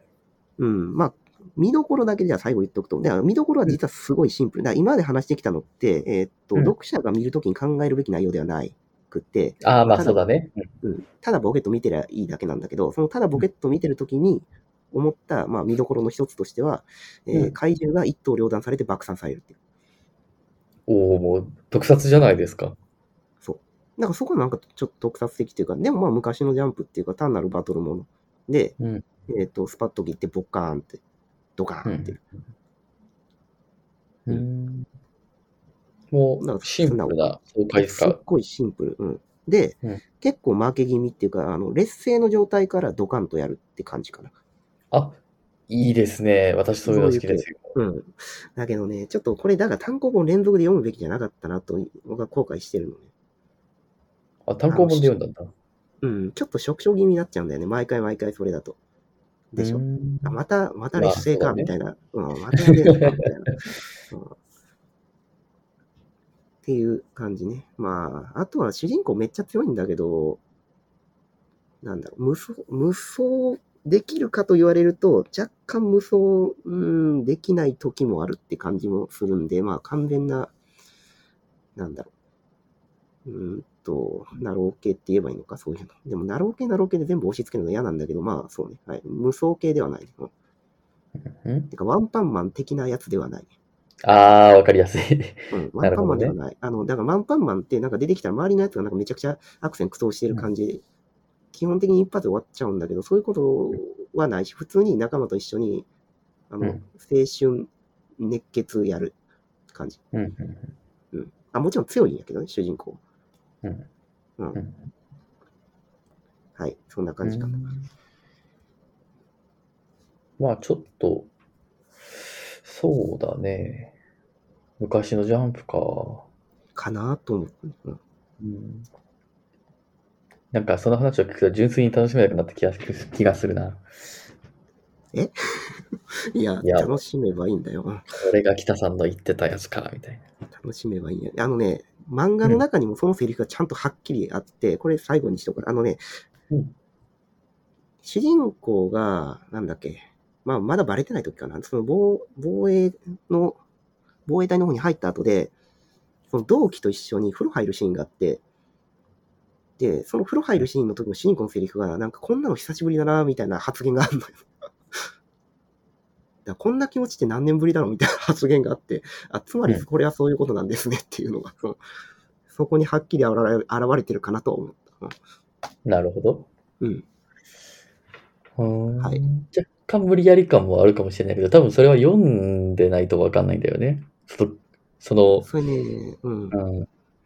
うん、まあ、見どころだけじゃあ最後言っとくと。だから見どころは実はすごいシンプル。だから今まで話してきたのって、えーっと、うん読者が見るときに考えるべき内容ではないくって、ああ、まあそうだね。うん、ただボケット見てりゃいいだけなんだけど、そのただボケット見てるときに思った、まあ、見どころの一つとしては、えーうん怪獣が一刀両断されて爆散されるっていう。おお、もう特撮じゃないですか。なんかそこはなんかちょっと特撮的というか、でもまあ昔のジャンプっていうか単なるバトルもので、うんえっ、と、スパッと切ってボッカーンって、ドカーンって。うもなんうかシンプルな爽快すっさ。ごいシンプル。うん、で、うん結構負け気味っていうか、あの劣勢の状態からドカンとやるって感じかな。あ、いいですね。私そういうの好きですよ。うん。だけどね、ちょっとこれ、だから単行本連続で読むべきじゃなかったなと、僕は後悔してるのね。あ、単行本で読んだんだ。うん、ちょっと食傷気味になっちゃうんだよね。毎回毎回それだと。でしょう。んあまた、また劣勢まか、あそうねみたいな。うん、またやれるか、みたいな、うん。っていう感じね。まあ、あとは主人公めっちゃ強いんだけど、なんだろう、無双、無双できるかと言われると、若干無双、うん、できない時もあるって感じもするんで、まあ、完全な、なんだろう。うーんと、ナロー系って言えばいいのか、そういうの。でも、ナロー系、ナロー系で全部押し付けるの嫌なんだけど、まあ、そうね。はい。無双系ではない。うんうんてか、ワンパンマン的なやつではない。あー、わかりやすうい。ん、ワ ンなるパンほマンどねではない。あの、だからワンパンマンってなんか出てきたら周りのやつがなんかめちゃくちゃアクセン苦闘してる感じで、基本的に一発で終わっちゃうんだけど、そういうことはないし、普通に仲間と一緒に、あの、うん青春熱血やる感じ。うんうんうん。あ、もちろん強いんやけどね、主人公。うんうん。うんはい、そんな感じかな。うんまあちょっと、そうだね。昔のジャンプか。かなと思って、うん。うんなんかその話を聞くと純粋に楽しめなくなった気が気がするな。いや、いや楽しめばいいんだよ。うんこれが北さんの言ってたやつか、みたい楽しめばいいんや。あのね、漫画の中にもそのセリフがちゃんとはっきりあって、これ最後にしとくから。あのね、うん主人公が、なんだっけ、まあ、まだバレてない時かな。その防防衛の、防衛隊の方に入った後で、その同期と一緒に風呂入るシーンがあって、で、その風呂入るシーンの時の主人公のセリフが、なんかこんなの久しぶりだな、みたいな発言があるのよ。だ からこんな気持ちって何年ぶりだろうみたいな発言があって、あ、つまりうんこれはそういうことなんですねっていうのが、そのそこにはっきり現れ現れてるかなとは思った。うんな。なるほど。うん。うんはい若干無理やり感もあるかもしれないけど、多分それは読んでないとわかんないんだよね。その、そのそれね、うん。うん、